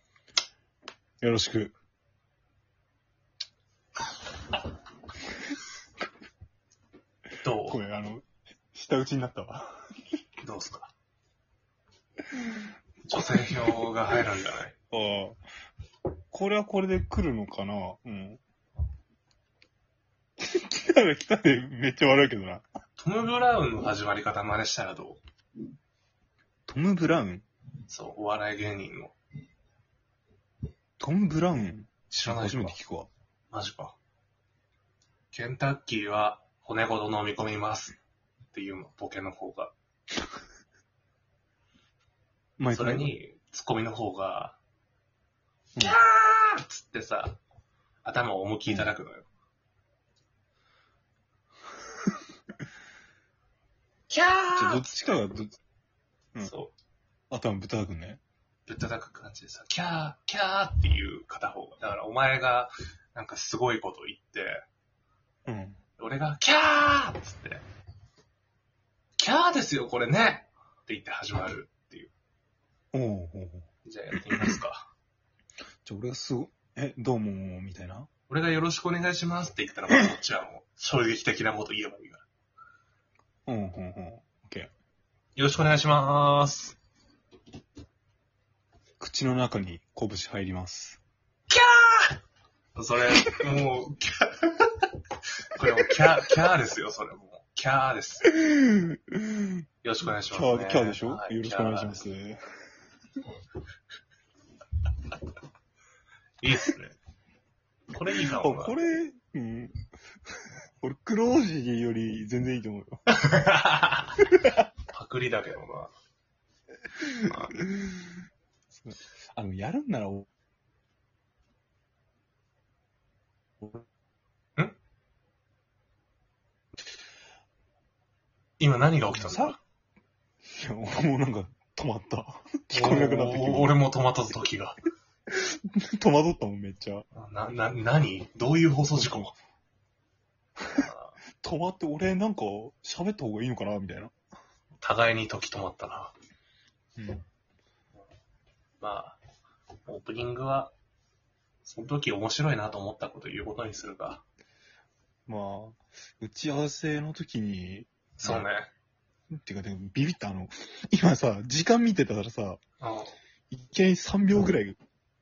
ろしく。どこれ、あの、下打ちになったわ。うどうす か女性票が入るんじゃないああ。これはこれで来るのかなうん。 来たら来たでめっちゃ悪いけどな。トム・ブラウンの始まり方真似したらどうトム・ブラウンそう、お笑い芸人の。トム・ブラウン知らない初人めかて聞くわ。マジか。ケンタッキーは骨ごと飲み込みます。っていうボケの方が。マイそクれに、ツッコミの方が、うんキャーっつってさ、頭を思いっきり叩くのよ。キャじゃあどーっちかがど、うんそ頭ぶたくんね。う、ぶった叩く感じでさ、キャー、キャーっていう片方が。だからお前が、なんかすごいこと言って、うん。俺が、キャーっつって、キャーですよ、これねって言って始まるっていう。おうおうおうじゃあやってみますか。じゃあ俺がすご、え、どうも、みたいな。俺がよろしくお願いしますって言ったら、まあこっちはもう、衝撃的なこと言えばいいから。うん、うん、うん。よろしくお願いします。口口の中に拳入り ます。それ、もう、キャー。これもうキャー、キャーですよ、それもう。キャーです。よろしくお願いします、キャー、ね。キャーでしょ、はよろしくお願いしま。すキャー。いいっすね。これいいかあ、もな。これ、うん。 俺、クロージーより全然いいと思うよ。パクリだけどな。あの、やるんならお、今何が起きたんださいやもうなんか、止まった。聞こえなくなってきお俺も戸惑った時が。て。戸惑ったもん、めっちゃ。な、な、何どういう放送事故止まって、俺、なんか、喋った方がいいのかなみたいな。 互いに時止まったな。うん。まあ、オープニングは、その時面白いなと思ったこと言うことにするが。まあ、打ち合わせの時に、そうね。てか、でもビビった、あの、今さ、時間見てたからさ、うん。いきなり3秒ぐらい、